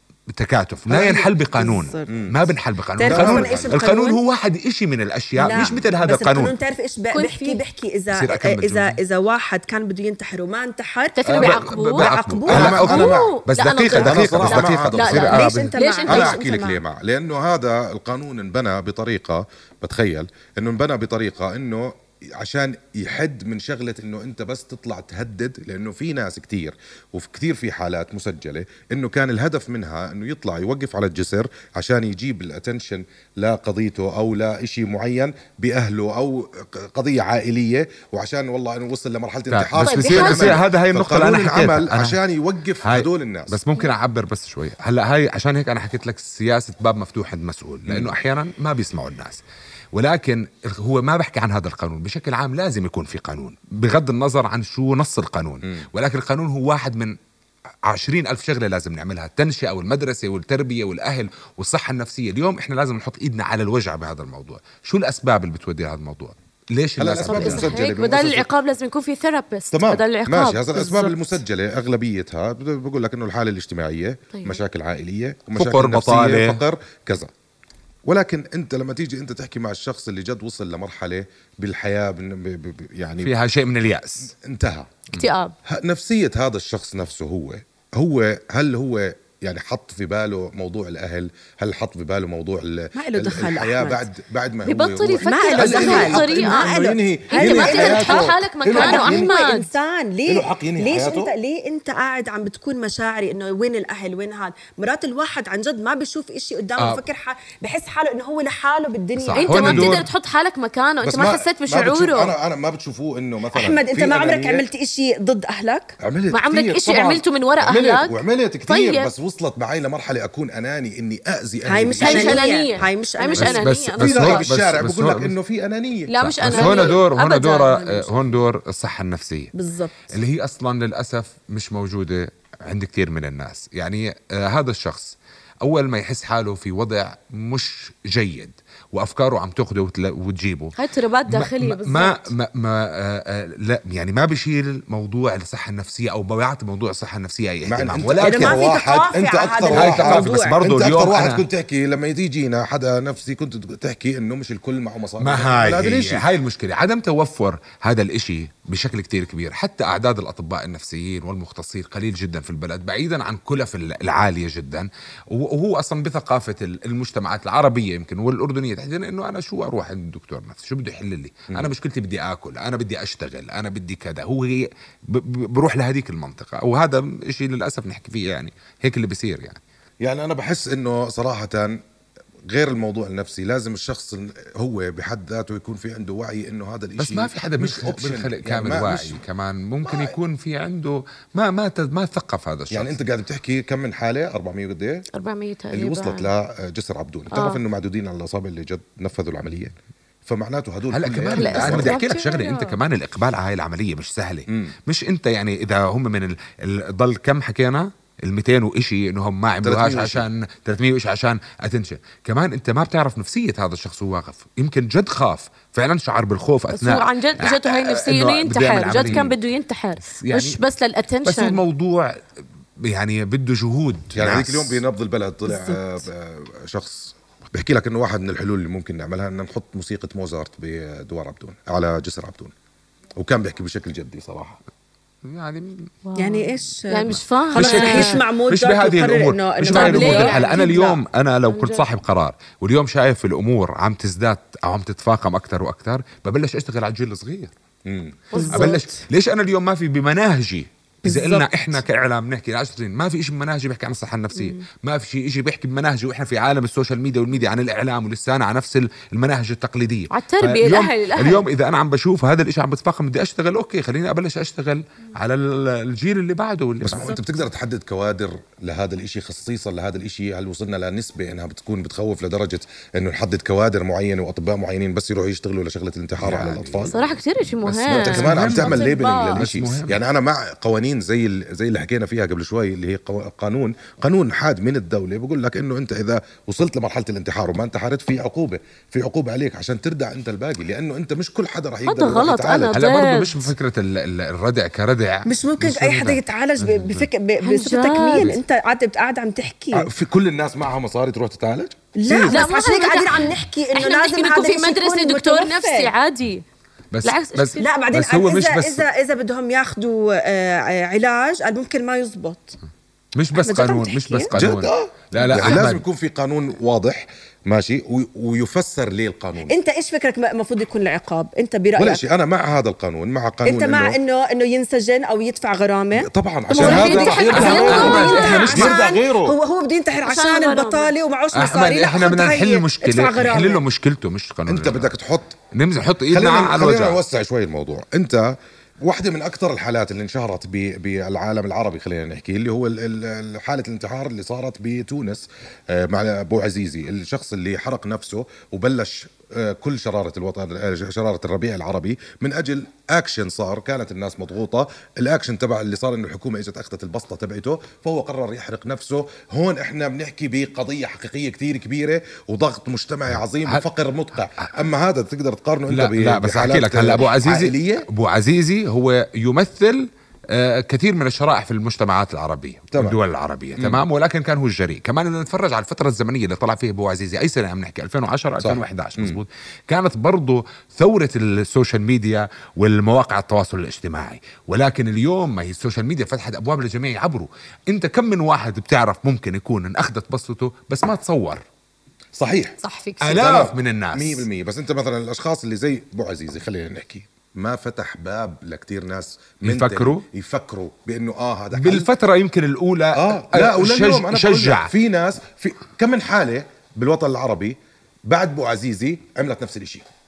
تكاتف لا ينحل بقانون. ما بنحل بقانون تعرف القانون, القانون القانون؟ هو واحد إشي من الأشياء لا، مش مثل هذا بس القانون القانون تعرف إيش بحكي. بحكي إذا اذا. إذا واحد كان بده ينتحر وما انتحر بيعاقبوه؟ بيعاقبوه. بس ضد. دقيقة بس. آه، ليش أنت ليش؟ أنت- أنا أحكي لك؟ ليه مع لأنه هذا القانون انبنى بطريقة بتخيل إنه انبنى بطريقة إنه عشان يحد من شغلة إنه أنت بس تطلع تهدد لأنه في ناس كتير وفي كتير في حالات مسجلة إنه كان الهدف منها إنه يطلع يوقف على الجسر عشان يجيب الاتنشن لقضيته أو لإشي معين بأهله أو قضية عائلية وعشان والله إنه وصل لمرحلة طيب، انتحار. بس بصير- فالقانون بصير هذا هاي النقطة اللي أنا حكيتها. عمل أنا- عشان يوقف هدول الناس. بس ممكن أعبر بس شوي. هلأ هاي عشان هيك أنا حكيت لك سياسة باب مفتوح عند مسؤول لأنه أحيانا ما بيسمعوا الناس. ولكن هو ما بحكي عن هذا القانون بشكل عام لازم يكون في قانون بغض النظر عن شو نص القانون. ولكن القانون هو واحد من عشرين ألف شغلة لازم نعملها التنشئة والمدرسة والتربية والأهل والصحة النفسية. اليوم إحنا لازم نحط إيدنا على الوجع بهذا الموضوع. شو الأسباب اللي بتودي هذا الموضوع؟ ليش هلا هيك بمؤسسة- بدل العقاب لازم يكون في ثيرابيست تمام. بدل العقاب. ماشي. هذا الأسباب. المسجلة أغلبيتها. بقول لك إنه الحالة الاجتماعية طيب. مشاكل عائلية ومشاكل فقر، نفسية، بطالة. فقر كذا. ولكن انت لما تيجي انت تحكي مع الشخص اللي جد وصل لمرحلة بالحياة بن- ب- ب- ب- يعني فيها شيء من اليأس. انتهى. اكتئاب. نفسية هذا الشخص نفسه هو هو هل هو يعني حط في باله موضوع الأهل هل حط في باله موضوع ال- ما ال- دخل الحياة أحمد. بعد بعد ما هو ببطل يفكر ما إله بس دخل. هي ما طريقه إله. ينهي أنت ما بتقدر حياته. تحط حالك له مكانه أحمد انسان ليه له حق ينهي ليش حياته؟ انت ليه أنت قاعد عم بتكون مشاعري إنه وين الأهل وين هذا مرات الواحد عن جد ما بيشوف إشي قدامه آه. بفكر ح... بحس حاله إنه هو لحاله بالدنيا صح. أنت ما بتقدر تحط حالك مكانه أنت بس ما حسيت بشعوره أنا أنا ما بتشوفوه إنه مثلا أحمد أنت ما عمرك؟ عملت إشي ضد أهلك عملت ما عمرك إشي. عملته من وراء أهلك؟ وعملت كثير طيب. بس وصلت معي لمرحلة أكون أناني إني اذي هاي مش هاي مش أنانية. أنانية. هاي مش هاي مش أنانية. أنانية. بس بس في بس- هو- بالشارع بس بقول لك إنه في أنانية لا مش بس أنانية هون دور هون. دور هون دور الصحة النفسية بالضبط اللي هي أصلا للأسف مش موجودة عند كثير من الناس يعني آه هذا الشخص أول ما يحس حاله في وضع مش جيد وأفكاره عم تأخده وتل- وتجيبه. هاي اضطرابات داخلية ما ما, ما, ما آه آه لا يعني ما بشيل موضوع الصحة النفسية أو بيعطي موضوع الصحة النفسية أي اهتمام ولكن يعني ما واحد إنت أكثر واحد بس برضو إنت اليوم أكثر واحد أنا- كنت تحكي لما يجينا حدا نفسي كنت تحكي إنه مش الكل معه مصاري. ما هاي هي, هاي المشكلة. عدم توفر هذا الإشي بشكل كتير كبير. حتى أعداد الأطباء النفسيين والمختصين قليل جدا في البلد بعيدا عن كلف العالية جدا. وهو أصلا بثقافة المجتمعات العربية يمكن والأردنية تحديدا إنه أنا شو أروح عند الدكتور نفسي شو بده يحل لي؟ أنا مشكلتي بدي آكل أنا بدي أشتغل أنا بدي كذا. هو بروح لهذيك المنطقة. وهذا إشي للأسف نحكي فيه يعني هيك اللي بيصير يعني. يعني أنا بحس إنه صراحة غير الموضوع النفسي لازم الشخص هو بحد ذاته يكون في عنده وعي إنه هذا الإشي بس ما في حدا مش. بيخلق يعني كامل ما- واعي مش- كمان ممكن يكون في عنده ما ما ت- ما ثقف هذا الشخص يعني أنت قاعد بتحكي كم من حالة 400 قد إيه 400 تقريبا اللي وصلت لجسر عبدون بتعرف آه. إنه معدودين على الاصابع اللي جد نفذوا العملية فمعناته هدول هلا كمان أنا بدي أحكي لك. شغلة أنت كمان الإقبال على هاي العملية مش سهلة مم. مش أنت يعني إذا هم من. ضل كم حكينا ال 200 وإشي انهم ما عملوهاش 300 وإشي. عشان 300 وإشي عشان اتنشن كمان أنت ما بتعرف نفسية هذا الشخص وهو واقف. يمكن جد خاف. فعلا شعر بالخوف بس أثناء هو عن جد اجته هاي النفسيه انه بده يعمل ينتحر. جد. كان بده ينتحر. يعني- مش بس بس للاتنشن الموضوع يعني بده جهود. يعني. هذيك اليوم بنبض البلد طلع آه، آه، شخص بحكي لك إنه واحد من الحلول اللي ممكن نعملها ان نحط موسيقى موزارت بدوار عبدون على جسر عبدون. وكان بيحكي بشكل جدي صراحة. يعني يعني إيش؟ يعني مش فاهم خلص مش. يسمع مود مش بهذه الأمور إنه- مش بهذه الأمور. أنا اليوم أنا لو كنت. صاحب قرار واليوم شايف الأمور عم تزداد أو عم تتفاقم أكثر وأكثر ببلش أشتغل على الجيل الصغير. أبلش. ليش أنا اليوم ما في بمناهجي إذا قلنا. إحنا كإعلام بنحكي 10 سنين ما في شيء بمناهجي بيحكي عن الصحة النفسية ما في شيء شيء بيحكي بمناهجي وإحنا في عالم السوشيال ميديا والميديا عن الإعلام ولسانا على نفس المناهج التقليدية على التربية، فاليوم- الأهل- الأهل. اليوم إذا أنا عم بشوف هذا الشيء عم بتفاقم بدي أشتغل أوكي خليني أبلش أشتغل على ال- الجيل اللي بعده واللي بس بعده. أنت بتقدر تحدد كوادر لهذا الإشي خصيصا لهذا الإشي هل وصلنا لنسبة إنها بتكون بتخوف لدرجة إنه نحدد كوادر معينة وأطباء معينين بس يروحوا يشتغلوا لشغلة الانتحار يعني على الأطفال صراحة كثير شيء مهم أنت كمان عم تعمل ليبلنج. للشيء. يعني أنا مع قوانين زي ال- زي اللي حكينا فيها قبل شوي اللي هي قانون قانون حاد من الدولة بقول لك إنه أنت إذا وصلت لمرحلة الانتحار وما انتحرت في عقوبة في عقوبة عليك عشان تردع أنت الباقي لأنه أنت مش كل حدا رح يقدر هذا غلط،. أنا هلا برضه. مش فكره ال- ال- الردع كردع مش ممكن مش أي حدا. يتعالج ب- بفك... ب- عن بصفتك جد. مين أنت قاعد قاعد عم تحكي في كل الناس معها مصاري تروح تتعالج لا لا، بس عشان هيك قاعدين عم نحكي إنه لازم يكون في مدرسة دكتور متوفر. نفسي عادي بس بالعكس بس لا بعدين بس هو قال مش اذا بس اذا إذا بدهم ياخذوا آه، علاج قال ممكن ما يزبط. مش بس قانون مش بس؟ قانون. جد؟ آه. لا لا يعني لازم يكون في قانون واضح. ماشي وي- ويفسر ليه القانون. انت إيش فكرك المفروض يكون العقاب؟ انت برأيك؟ ولا شيء أنا مع هذا القانون مع قانون انت مع انه انه ينسجن أو يدفع غرامة؟ طبعا عشان هو هذا يرضع هو غيره. إحنا مش غيره. هو هو بده ينتحر عشان. البطالة ومعوش مصاري. لا إحنا بدنا نحل مشكلة. نحل له مشكلته مش قانون. أنت بدك تحط نمزح نحط إيدنا خلينا على خلينا الوجع نوسع شوي الموضوع. أنت واحدة من أكثر الحالات اللي انشهرت بالعالم العربي خلينا نحكي اللي هو ال- ال- حالة الانتحار اللي صارت بتونس آه، مع أبو عزيزي الشخص اللي حرق نفسه وبلش كل شرارة الوطن آه، شرارة الربيع العربي. من أجل أكشن صار كانت الناس مضغوطة. الأكشن تبع اللي صار إنه الحكومة إجت أخذت البسطة تبعته فهو قرر يحرق نفسه. هون إحنا بنحكي بقضية حقيقية كتير كبيرة وضغط مجتمعي عظيم وفقر مدقع أما هذا تقدر تقارنه أنت لا لا بس أحكي لك هلا. أبو عزيزي عائلية. أبو عزيزي هو يمثل آه، كثير من الشرائح في المجتمعات العربية تمام. والدول العربية تمام؟ ولكن كان هو الجريء. كمان بدنا نتفرج على الفترة الزمنية اللي طلع فيها أبو عزيزي أي سنة عم نحكي 2010 2011 مزبوط كانت برضه ثورة السوشيال ميديا والمواقع التواصل الاجتماعي. ولكن اليوم ما هي السوشيال ميديا فتحت أبواب للجميع يعبروا. أنت كم من واحد بتعرف ممكن يكون انأخذت بسطته بس ما تصور؟ صحيح. صح فيك آلاف من الناس. 100% بس أنت مثلا الأشخاص اللي زي أبو عزيزي خلينا نحكي ما فتح باب لكتير ناس من يفكروا؟ يفكروا بأنه آه هذا حل. بالفترة يمكن الأولى آه لا ولليوم أنا شجع في ناس في كم من حالة بالوطن العربي بعد أبو عزيزي عملت نفس الشيء